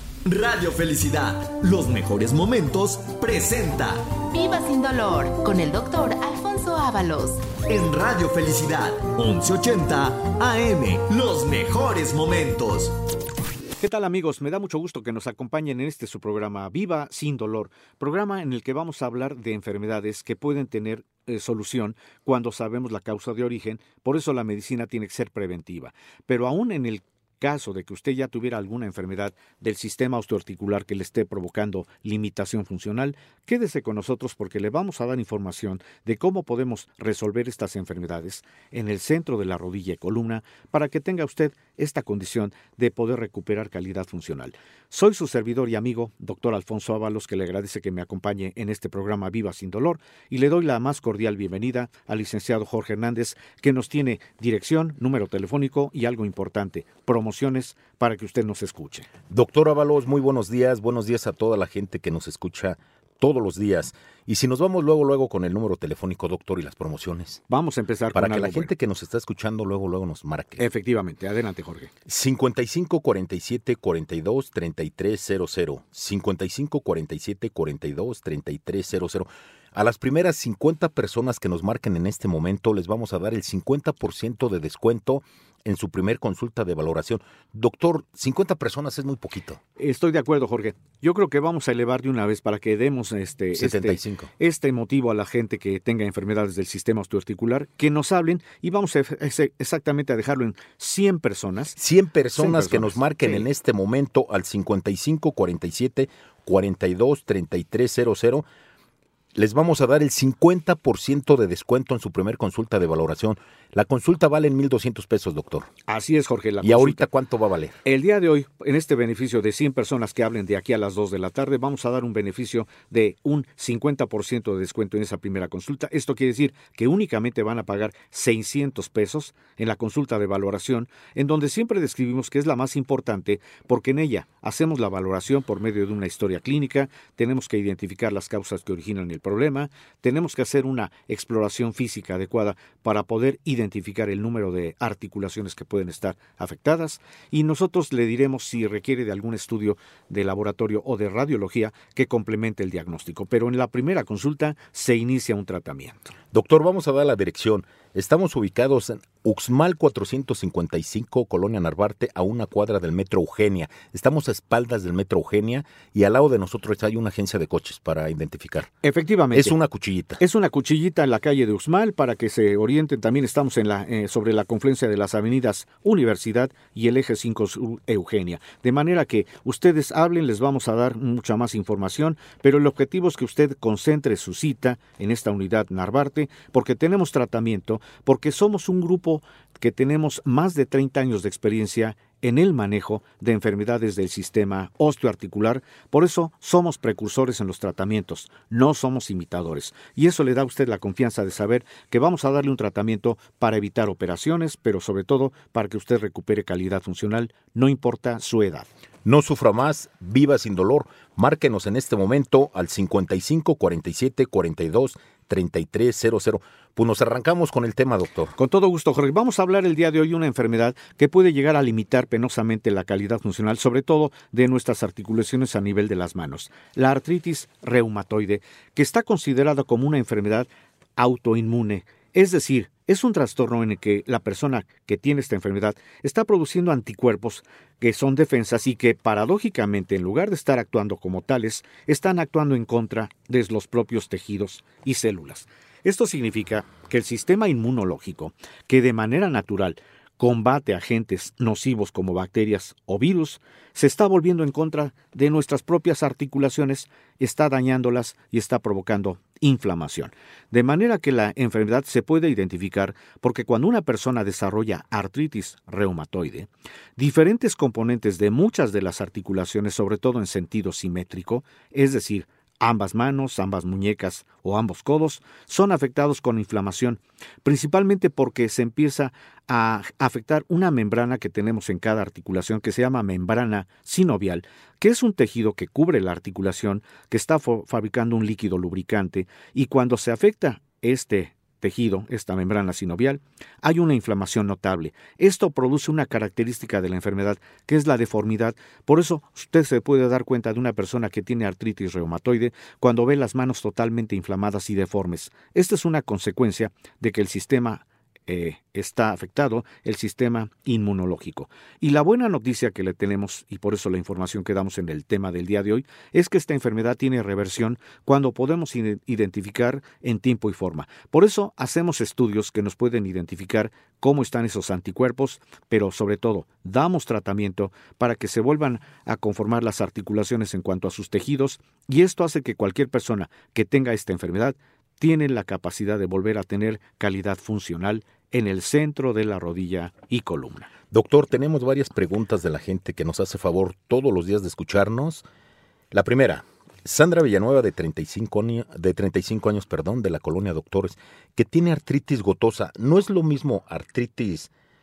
Radio Felicidad, los mejores momentos, presenta Viva sin dolor con el doctor Alfonso Ábalos. en Radio Felicidad, 1180 AM, los mejores momentos. ¿Qué tal amigos? Me da mucho gusto que nos acompañen en este su programa Viva sin dolor, programa en el que vamos a hablar de enfermedades que pueden tener eh, solución cuando sabemos la causa de origen, por eso la medicina tiene que ser preventiva. Pero aún en el caso de que usted ya tuviera alguna enfermedad del sistema osteoarticular que le esté provocando limitación funcional, quédese con nosotros porque le vamos a dar información de cómo podemos resolver estas enfermedades en el centro de la rodilla y columna para que tenga usted esta condición de poder recuperar calidad funcional. Soy su servidor y amigo, doctor Alfonso Ábalos, que le agradece que me acompañe en este programa Viva sin Dolor y le doy la más cordial bienvenida al licenciado Jorge Hernández, que nos tiene dirección, número telefónico y algo importante, promociones para que usted nos escuche. Doctor Ábalos, muy buenos días. Buenos días a toda la gente que nos escucha todos los días. Y si nos vamos luego, luego con el número telefónico, doctor, y las promociones. Vamos a empezar Para con que algo la gente bueno. que nos está escuchando luego, luego nos marque. Efectivamente, adelante Jorge. 55 47 42 33 00. 55 47 42 33 00. A las primeras 50 personas que nos marquen en este momento les vamos a dar el 50% de descuento en su primer consulta de valoración. Doctor, 50 personas es muy poquito. Estoy de acuerdo, Jorge. Yo creo que vamos a elevar de una vez para que demos este, este- 75. este motivo a la gente que tenga enfermedades del sistema osteoarticular, que nos hablen y vamos a, exactamente a dejarlo en 100 personas. 100 personas, que personas, nos marquen sí. en este momento al 55 47 42 33 00. Les vamos a dar el 50% de descuento en su primer consulta de valoración. La consulta vale en 1.200 pesos, doctor. Así es, Jorge. La ¿Y ahorita cuánto va a valer? El día de hoy, en este beneficio de 100 personas que hablen de aquí a las 2 de la tarde, vamos a dar un beneficio de un 50% de descuento en esa primera consulta. Esto quiere decir que únicamente van a pagar 600 pesos en la consulta de valoración, en donde siempre describimos que es la más importante porque en ella hacemos la valoración por medio de una historia clínica, tenemos que identificar las causas que originan el problema, tenemos que hacer una exploración física adecuada para poder identificar el número de articulaciones que pueden estar afectadas y nosotros le diremos si requiere de algún estudio de laboratorio o de radiología que complemente el diagnóstico. Pero en la primera consulta se inicia un tratamiento. Doctor, vamos a dar la dirección. Estamos ubicados en Uxmal 455, Colonia Narvarte, a una cuadra del Metro Eugenia. Estamos a espaldas del Metro Eugenia y al lado de nosotros hay una agencia de coches para identificar. Efectivamente. Es una cuchillita. Es una cuchillita en la calle de Uxmal para que se orienten. También estamos en la, eh, sobre la confluencia de las avenidas Universidad y el eje 5 Sur Eugenia. De manera que ustedes hablen, les vamos a dar mucha más información, pero el objetivo es que usted concentre su cita en esta unidad Narvarte porque tenemos tratamiento, porque somos un grupo que tenemos más de 30 años de experiencia en el manejo de enfermedades del sistema osteoarticular. Por eso somos precursores en los tratamientos, no somos imitadores. Y eso le da a usted la confianza de saber que vamos a darle un tratamiento para evitar operaciones, pero sobre todo para que usted recupere calidad funcional, no importa su edad. No sufra más, viva sin dolor. Márquenos en este momento al 55 47 42 33 00. Pues nos arrancamos con el tema, doctor. Con todo gusto, Jorge. Vamos a hablar el día de hoy de una enfermedad que puede llegar a limitar penosamente la calidad funcional, sobre todo de nuestras articulaciones a nivel de las manos. La artritis reumatoide, que está considerada como una enfermedad autoinmune, es decir, es un trastorno en el que la persona que tiene esta enfermedad está produciendo anticuerpos que son defensas y que paradójicamente en lugar de estar actuando como tales, están actuando en contra de los propios tejidos y células. Esto significa que el sistema inmunológico, que de manera natural combate agentes nocivos como bacterias o virus, se está volviendo en contra de nuestras propias articulaciones, está dañándolas y está provocando inflamación. De manera que la enfermedad se puede identificar porque cuando una persona desarrolla artritis reumatoide, diferentes componentes de muchas de las articulaciones, sobre todo en sentido simétrico, es decir, Ambas manos, ambas muñecas o ambos codos son afectados con inflamación, principalmente porque se empieza a afectar una membrana que tenemos en cada articulación que se llama membrana sinovial, que es un tejido que cubre la articulación, que está fabricando un líquido lubricante, y cuando se afecta este tejido, esta membrana sinovial, hay una inflamación notable. Esto produce una característica de la enfermedad, que es la deformidad. Por eso usted se puede dar cuenta de una persona que tiene artritis reumatoide cuando ve las manos totalmente inflamadas y deformes. Esta es una consecuencia de que el sistema eh, está afectado el sistema inmunológico. Y la buena noticia que le tenemos, y por eso la información que damos en el tema del día de hoy, es que esta enfermedad tiene reversión cuando podemos identificar en tiempo y forma. Por eso hacemos estudios que nos pueden identificar cómo están esos anticuerpos, pero sobre todo damos tratamiento para que se vuelvan a conformar las articulaciones en cuanto a sus tejidos, y esto hace que cualquier persona que tenga esta enfermedad tiene la capacidad de volver a tener calidad funcional en el centro de la rodilla y columna. Doctor, tenemos varias preguntas de la gente que nos hace favor todos los días de escucharnos. La primera, Sandra Villanueva, de 35, de 35 años, perdón, de la colonia Doctores, que tiene artritis gotosa. ¿No es lo mismo artritis